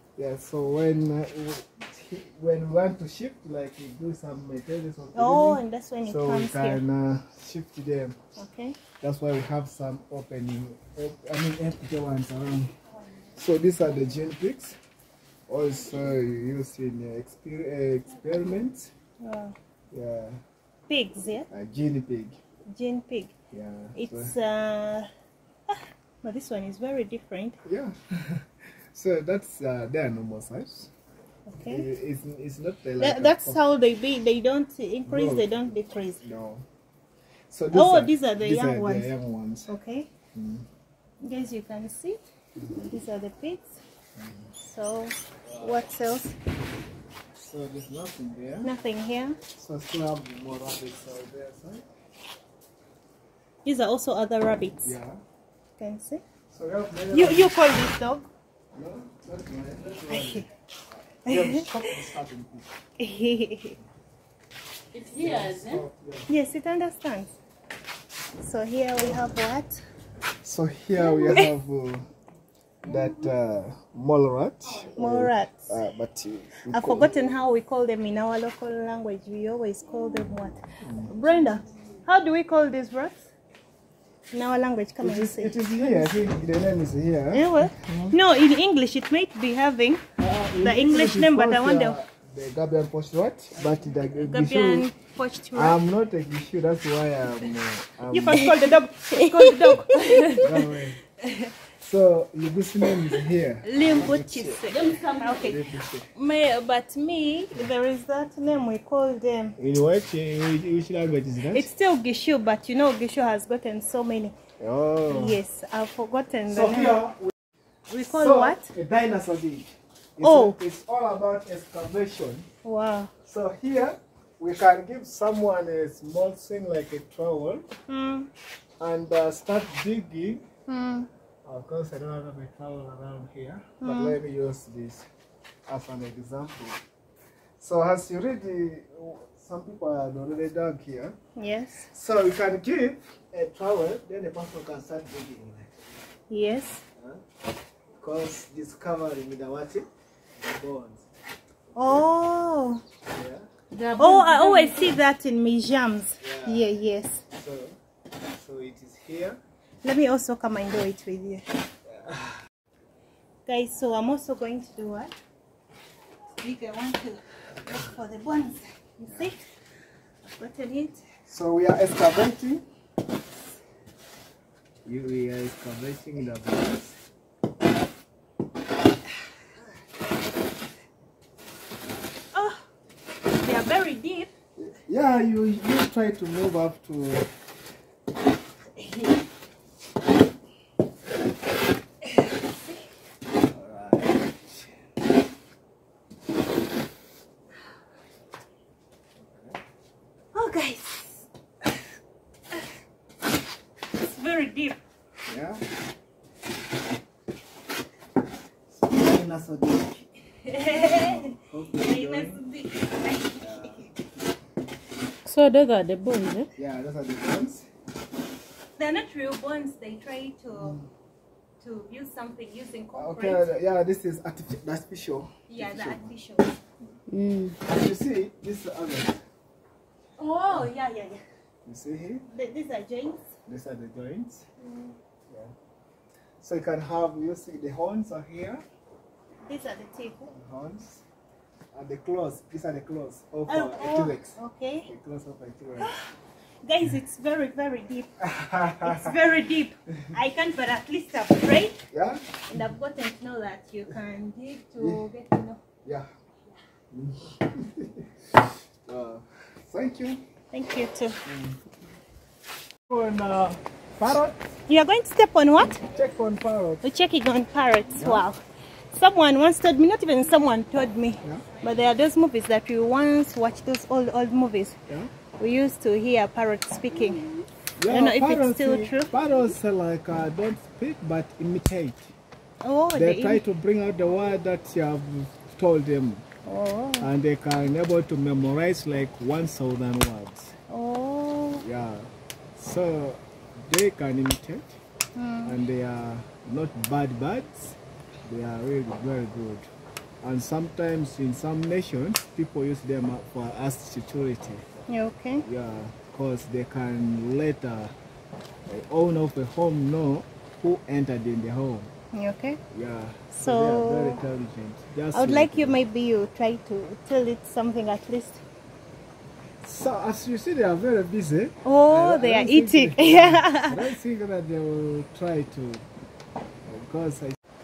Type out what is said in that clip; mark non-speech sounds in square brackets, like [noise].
yeah so when uh, we- when we want to shift, like we do some maintenance of Oh, and that's when it so we comes here. can uh, shift them. Okay. That's why we have some opening, op- I mean empty ones around. So these are the gene pigs. Also used in uh, exper- uh, experiments. Wow. Yeah, Pigs, yeah? a guinea pig. Gene pig. Yeah. It's, so, uh, ah, but this one is very different. yeah. [laughs] so that's uh, their normal size. Okay. It's, it's not uh, like That, that's how they be. They don't increase, No. they don't decrease. No. So Oh, these are the these young are ones. The young ones. Okay. Mm. Guys, you can see. These are the pigs. So, what else? So there's nothing there. Nothing here. So still have more rabbits out there. So These are also other rabbits. yeah. You can see. So we have many You rabbits. you call this dog? No, that's mine. That's mine. Yeah, stop this happening. yes, It hears, eh? Yeah. it understands. So here we have what? So here we [laughs] have uh, that uh, mole rat. More rats. Uh, but uh, I've forgotten how we call them in our local language. We always call them what? Brenda, how do we call these rats? in our language. Come It and is, say. it is here. I think the name is here. Yeah, well, no, in English it might be having Uh, The English name, but I wonder- uh, The Gabian post what? But the Gabian Gishu, poached rat. I'm not a Gishu, that's why I'm. Uh, I'm You first call the dog. Call the dog. [laughs] way. [laughs] So Yugusi name is here. Limbuchise. Okay. Yugusi. Me, but me, there is that name we call them. In what in which, which language is that? It's still Gishu, but you know Gishu has gotten so many. oh. Yes, I've forgotten the So name. here we We call so, what? A dinosaur dig. It's, Oh. it's all about excavation. Wow. So here we can give someone a small thing like a trowel Hmm. and uh, start digging. Hmm. Of course, I don't have my trowel around here, but hmm. let me use this as an example. So as you read, the, some people are already dug here. Yes. So you can give a trowel, then the person can start digging. Yes. Because discovering the what? The bones. Oh. Yeah. Oh, I always see that in museums. Yeah. Yeah, yes. So, so it is here. Let me also come and do it with you. Guys, so I'm also going to do what? If I want to look for the bones. You see? I've gotten it. So we are excavating. You, we are excavating the bones. Oh, they are very deep. Yeah, you you try to move up to. Alright. Oh, guys. It's very deep. Yeah. So, dinosaur dig. Hope you're enjoying. So those are the bones, eh? Yeah, those are the bones. They're not real bones. They try to to use something using concrete. Okay, yeah, this is artifi- artificial. Yeah, the artificial. Mm. As you see, this is other. Oh, yeah, yeah, yeah. You see here? Th- These are joints. These are the joints. Yeah. So you can have, you see the horns are here, These are the teeth. the horns, and the claws. These are the claws of Oh, uh, oh, a T-Rex. okay. The claws of a T-Rex. [gasps] Guys, it's very, very deep. [laughs] It's very deep. I can't, but at least I've prayed yeah? and I've gotten to know that you can dig to get to know. Yeah. [laughs] uh, thank you. Thank you too. On uh, parrot, You are going to step on what? check on parrot. We're checking on parrots. Wow. Someone once told me, not even someone told me, Yeah. but there are those movies that we once watched, those old, old movies. Yeah. We used to hear parrots speaking. Yeah, don't know if it's parrots, still uh, true. Parrots like uh, don't speak but imitate. Oh, They they try to bring out the word that you have told them. Oh, and they can able to memorize like 1000 words oh. yeah so they can imitate Hmm. and they are not bad birds they are really very good and sometimes in some nations people use them for as security You okay? yeah because they can let uh, the owner of a home know who entered in the home You okay? yeah So, they are very intelligent Just I would like you maybe you try to tell it something at least. so as you see they are very busy Oh, I- they I are eating. they- [laughs] yeah. I don't think that they will try to, because I,